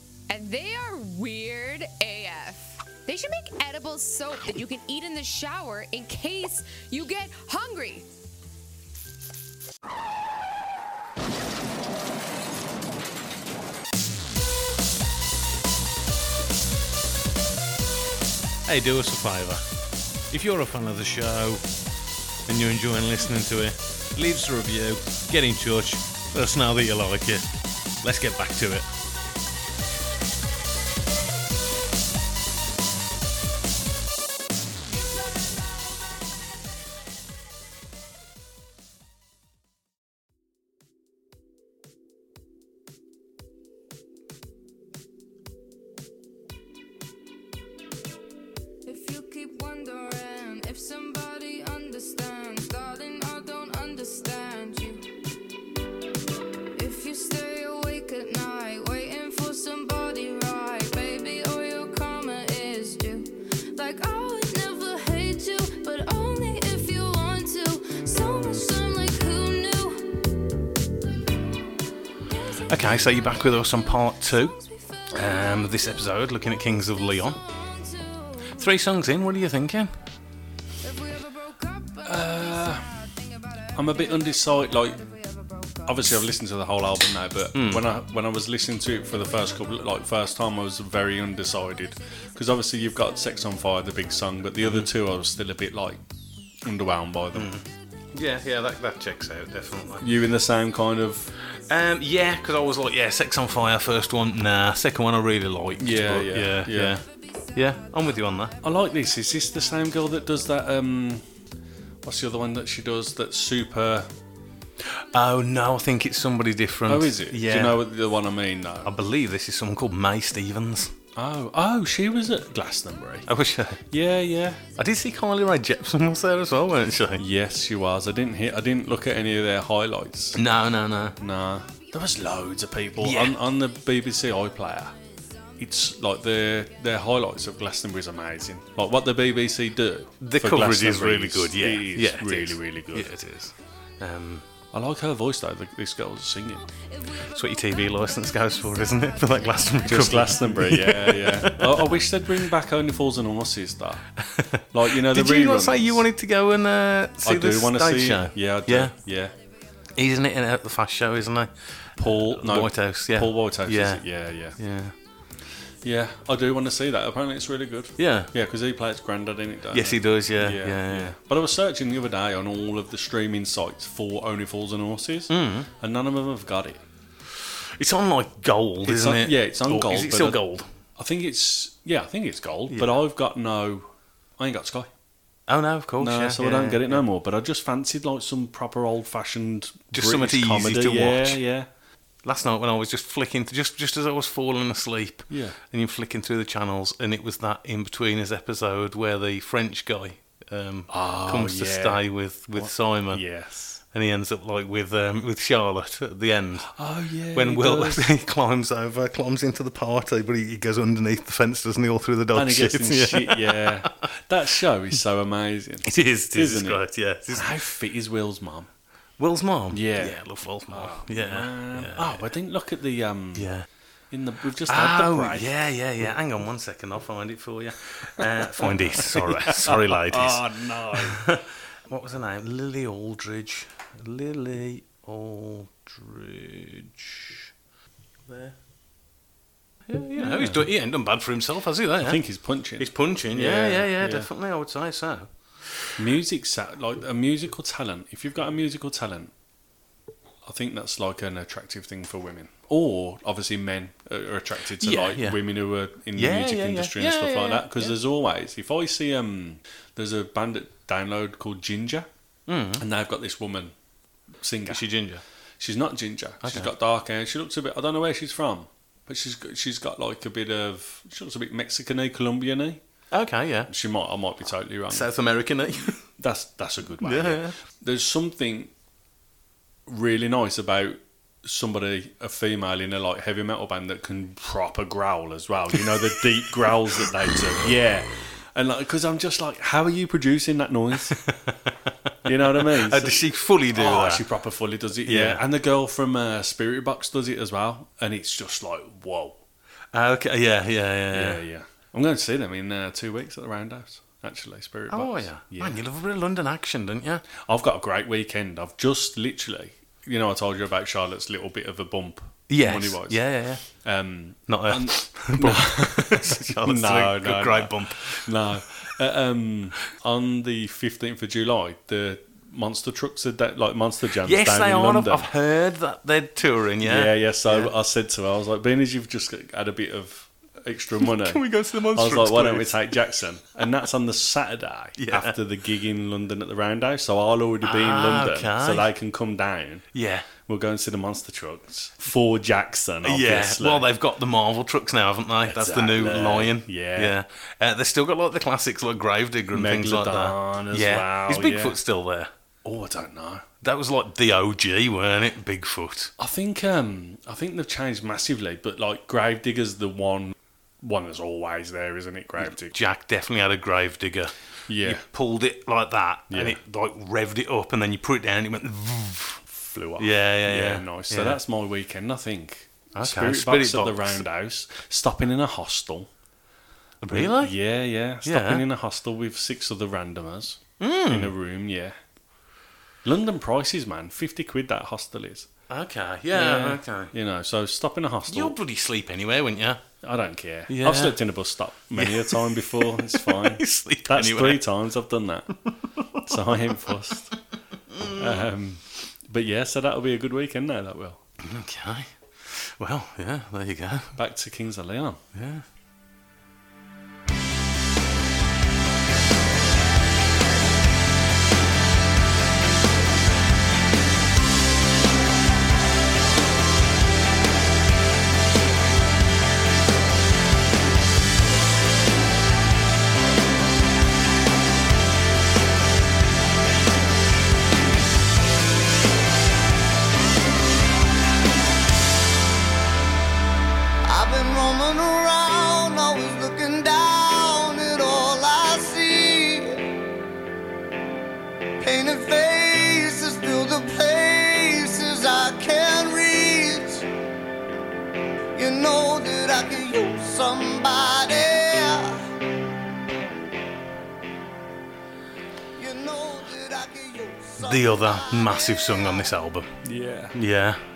and they are weird AF. They should make edible soap that you can eat in the shower in case you get hungry. Hey, do us a favour. If you're a fan of the show and you're enjoying listening to it, leave us a review, get in touch, let us know that you like it. Let's get back to it. If you keep wondering if somebody understands, darling, I don't understand you. If you stay awake at night, waiting. Okay, so you're back with us on part two um, of this episode, looking at Kings of Leon. Three songs in, what are you thinking? I'm a bit undecided. Like, obviously, I've listened to the whole album now, but when I when I was listening to it for the first couple, like first time, I was very undecided because obviously you've got "Sex on Fire," the big song, but the other two, I was still a bit like underwhelmed by them. Yeah, yeah, that, that checks out, definitely. Hmm. You in the same kind of Um, yeah, because I was like, yeah, Sex on Fire, first one, nah. Second one, I really liked. Yeah, but yeah, yeah, yeah. yeah, yeah. I'm with you on that. I like this. Is this the same girl that does that? Um, what's the other one that she does? That super. Oh no, I think it's somebody different. Oh, is it? Yeah. Do you know what the one I mean? I No. believe this is someone called May Stevens. Oh, oh, she was at Glastonbury. I wish I, Yeah, yeah. I did see Carly Rae Jepsen was there as well, weren't she? Yes, she was. I didn't hear. I didn't look at any of their highlights. No, no, no. Nah, there was loads of people Yeah. on, on the BBC iPlayer. It's like their their highlights of Glastonbury is amazing. Like what the BBC do. The for coverage is Glastonbury really good. Yeah, it is yeah, it really, is. really good. Yeah, it is. Um, I like her voice though. The, this girl's singing. that's what your TV license goes for, isn't it? For that Glastonbury. Just cover. Glastonbury, yeah, yeah. I, I wish they'd bring back Only Fools and Horses, though. Like you know, Did the you not reruns. say you wanted to go and uh, see I do the want to stage see. show? Yeah, I do. yeah. yeah, yeah. He's in it and out the fast show, isn't he? Paul no, Whitehouse, yeah. Paul Whitehouse. Yeah. is it? yeah, yeah, yeah. Yeah. I do want to see that. Apparently, it's really good. Yeah. Yeah, because he plays Grandad in it. Don't Yes, he does. Yeah. Yeah. Yeah, yeah. But I was searching the other day on all of the streaming sites for Only Fools and Horses, Mm-hmm. and none of them have got it. It's on like gold, isn't on- it? yeah, it's on Or gold, Is it but still I- gold? I think it's yeah, I think it's gold, but I've got no. I ain't got Sky. Oh no, of course. No, yeah, so yeah, I don't get it no more. But I just fancied like some proper old fashioned Just British something easy comedy. to yeah, watch. Yeah, Last night when I was just flicking, th- just just as I was falling asleep, Yeah. and you're flicking through the channels, and it was that in between his episode where the French guy um, Oh, comes to yeah. stay with with Simon, Yes. and he ends up like with um, with Charlotte at the end. Oh yeah. When he Will does. he climbs over, climbs into the party, but he, he goes underneath the fence, doesn't he, all through the dog and he gets shit? in Yeah. shit. Yeah, that show is so amazing. It is, it is Isn't it? great, yeah. It is- How fit is Will's mum? Will's mom? Yeah. Yeah, I love Will's mom. yeah. Man. yeah. Oh, I didn't look at the um. Yeah. In the we've just had the Oh, break. yeah, yeah, yeah. Hang on one second. I'll find it for you. Uh, find it. Sorry. Sorry, ladies. no. What was her name? Lily Aldridge. Lily Aldridge. There. Yeah, you know, he's done, he ain't done bad for himself, has he? There, I think he's punching. he's punching. Yeah, yeah, yeah, Yeah, yeah. definitely. I would say so. music sa- like a musical talent if you've got a musical talent i think that's like an attractive thing for women or obviously men are are attracted to Yeah, like yeah. women who are in Yeah, the music yeah, yeah. industry Yeah, and stuff yeah, like yeah, that because yeah. there's always if i see um there's a band at download called ginger Mm. and they've got this woman singer Is she ginger? She's not ginger. She's got dark hair. She looks a bit. I don't know where she's from, but she's got, she's got like a bit of. She looks a bit Mexican-y, Colombian-y. Okay, yeah. She might. I might be totally wrong. South American, eh? that's that's a good one. Yeah, yeah. yeah. There's something really nice about somebody, a female in a like heavy metal band that can proper growl as well. You know the deep growls that they do. Yeah. And like, because I'm just like, how are you producing that noise? you know what I mean? Uh, does she fully do oh, that? She proper fully does it. Yeah. Yeah. And the girl from uh, Spirit Box does it as well. And it's just like, whoa. uh, okay, yeah, yeah, yeah. yeah. Yeah, yeah. I'm going to see them in uh, two weeks at the Roundhouse, actually, Spirit Oh, Box. yeah. Yeah. Man, you love a bit of London action, don't you? I've got a great weekend. I've just literally, you know, I told you about Charlotte's little bit of a bump. Yes. Money wise. Yeah, yeah, yeah. Um, Not a And- bump. Charlotte's No, a no, great no. bump. no. Uh, um, on the 15th of July, the monster trucks are da- like monster jams Yes, down they in are. I've, London. I've heard that they're touring. Yeah. yeah. yeah, So I said to her, I was like, being as you've just had a bit of extra money. Can we go to the monster? I was like, why don't we take Jackson? And that's on the Saturday Yeah. after the gig in London at the Roundhouse. So I'll already be in Ah, London, okay. so they can come down. Yeah. We'll go and see the monster trucks for Jackson. Yeah. Obviously. Well, they've got the Marvel trucks now, haven't they? That's the new Exactly. Lion. Yeah. Yeah. Uh, they've still got like the classics like Gravedigger and things like that. Megalodon as yeah. well, Is Bigfoot yeah. still there? oh, I don't know. That was like the OG, weren't it? Bigfoot. I think um, I think they've changed massively, but like Gravedigger's the one one that's always there, isn't it? Gravedigger. Jack definitely had a Gravedigger. Yeah. You pulled it like that, Yeah. and it like revved it up, and then you put it down, and it went. flew off. Yeah, yeah, yeah. nice. Yeah. So that's my weekend. I think. Okay, Spirit, Spirit box, at the Box. Roundhouse. Stopping in a hostel. Really? Yeah, yeah. Stopping Yeah. Hmm. in a hostel with six other randomers in a room. Yeah. London prices, man. Fifty quid that hostel is. Okay. Yeah. Oh, Okay. You know, so stop in a hostel. You'll bloody sleep anyway, wouldn't you? I don't care. Yeah. I've slept in a bus stop many a time before. It's fine. You sleep That's anywhere. three times I've done that. so I ain't fussed. Hmm. Um, but yeah, so that'll be a good weekend now, that will. Okay. Well, yeah. There you go. Back to Kings of Leon. Yeah. I've been roaming around, always looking down at all I see. Painted faces fill the places I can't reach. You know that I could use somebody. You know that I could use somebody. The other massive song on this album. Yeah. Yeah.